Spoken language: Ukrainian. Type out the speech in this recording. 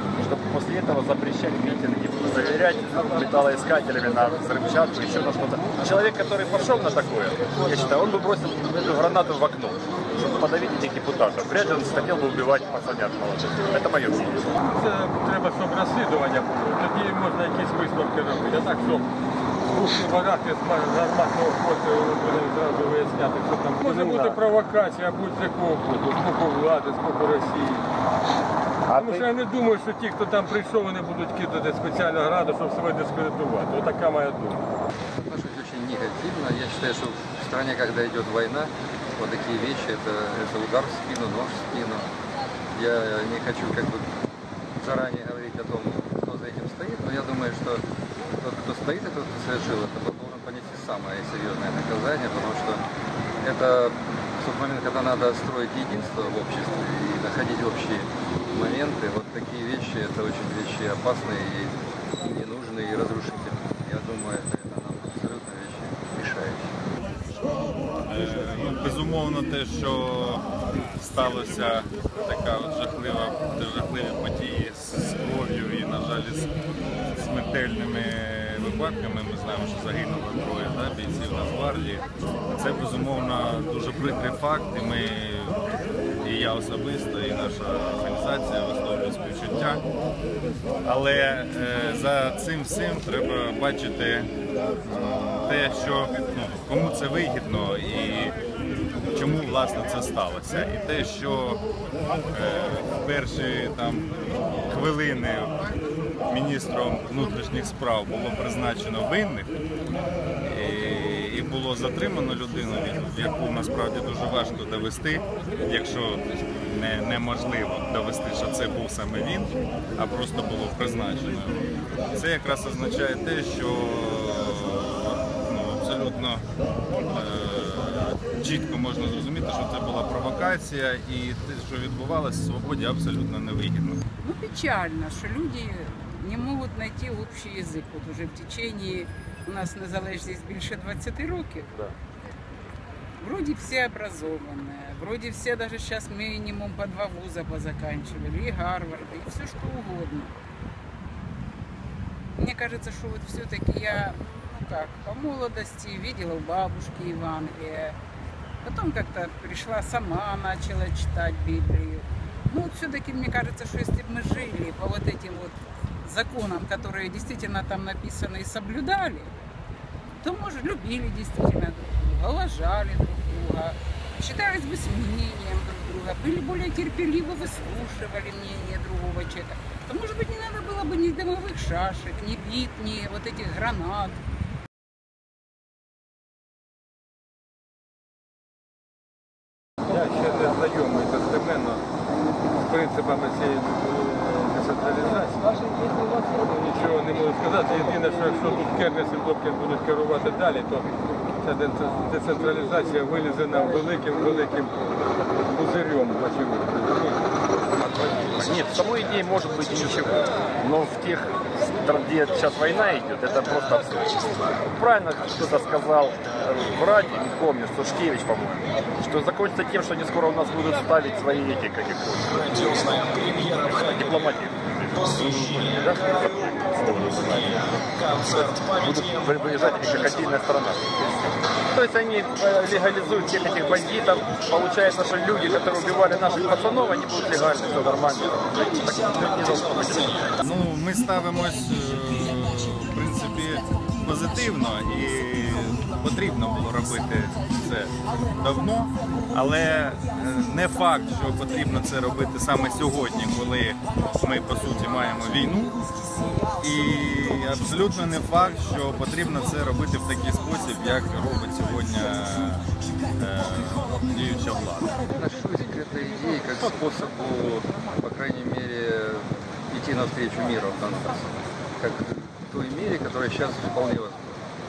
чтобы после этого запрещать митинги, заверять металлоискателями на взрывчатку, еще на что-то. Человек, который пошел на такое, я считаю, он бы бросил эту гранату в окно, чтобы подавить этих депутатов. Вряд ли он хотел бы убивать пацанят молодых. Это мое мнение. Э, Требуется расследование. щоб розслідування було. Тоді можна якісь висновки робити. Так, щоб Барак із гарматного пострілу буде одразу виясняти, що там може бути провокація, будь-якого боку, з боку влади, з. А Тому ти... що я не думаю, что те, кто там пришёл, они будут кидать кидати спеціально чтобы щоб себе Вот такая моя думка. Отношусь очень негативно. Я считаю, что в стране, когда идет война, вот такие вещи, это, это удар в спину, нож в спину. Я не хочу как бы заранее говорить о том, кто за этим стоит, но я думаю, что тот, кто стоит и тот, кто совершил это, тот должен понести самое серьезное наказание, потому что это тот момент, когда надо строить единство в обществе и находить общие моменты. Вот такие вещи, это очень вещи опасные и ненужные, и разрушительные. Я думаю, это, это нам абсолютно вещи мешающие. Безумовно, те, що сталося така жахлива, жахливі події з кров'ю і, на жаль, з смертельними випадками. Ми знаємо, що загинуло троє да, бійців Нацгвардії. Це безумовно дуже прикрий факт, і ми, і я особисто, і наша організація висловлює співчуття. Але е, за цим всім треба бачити те, що ну, кому це вигідно і чому власне це сталося. І те, що е, в перші там хвилини міністром внутрішніх справ було призначено винних. І, було затримано людину, яку насправді дуже важко довести, якщо не, неможливо довести, що це був саме він, а просто було призначено. Це якраз означає те, що абсолютно е, чітко можна зрозуміти, що це була провокація, і те, що відбувалося, свободі абсолютно невигідно. Ну, печально, что люди не могут найти общий язик. Вот уже в течение у нас незалежність більше 20 років. Вроде все образованные, вроде все даже сейчас минимум по два вуза позаканчивали, и Гарвард, и все что угодно. Мне кажется, что вот все-таки я, ну как, по молодости видела у бабушки Евангелие, потом как-то пришла сама, начала читать Библию. Ну, все-таки мне кажется, что если бы мы жили по вот этим вот законам, которые действительно там написаны и соблюдали, то, может, любили действительно друг друга, уважали друг друга, считались бы с мнением друг друга, были более терпеливо, выслушивали мнение другого человека, то, может быть, не надо было бы ни дымовых шашек, ни бит, ни вот этих гранат. Знайомий достеменно з принципами цієї е, децентралізації. Ну, Нічого не можу сказати. Єдине, що якщо тут Кернес і Добкін будуть керувати далі, то ця децентралізація вилізе нам великим великим пузирем. Нет, в самой идее может быть и ничего. Но в тех, где сейчас война идет, это просто абсурд. Правильно кто-то сказал э, в Раде, не помню, Сушкевич, по-моему, что закончится тем, что они скоро у нас будут ставить свои эти, как их дипломатии. посвящение Будут выезжать еще отдельная страна. То есть они э, легализуют всех этих бандитов. Получается, что люди, которые убивали наших пацанов, они будут легальны, все нормально. Ну, мы ставимось, э, в принципі, позитивно. и потрібно було робити це давно, але е, не факт, що потрібно це робити саме сьогодні, коли ми по суті маємо війну. І абсолютно не факт, що потрібно це робити в такий спосіб, як робить сьогодні е, діюча влада. Отношусь к этой идее как способу, по крайней мере, идти навстречу миру в Донбассе. Как той мере, которая сейчас вполне возможна.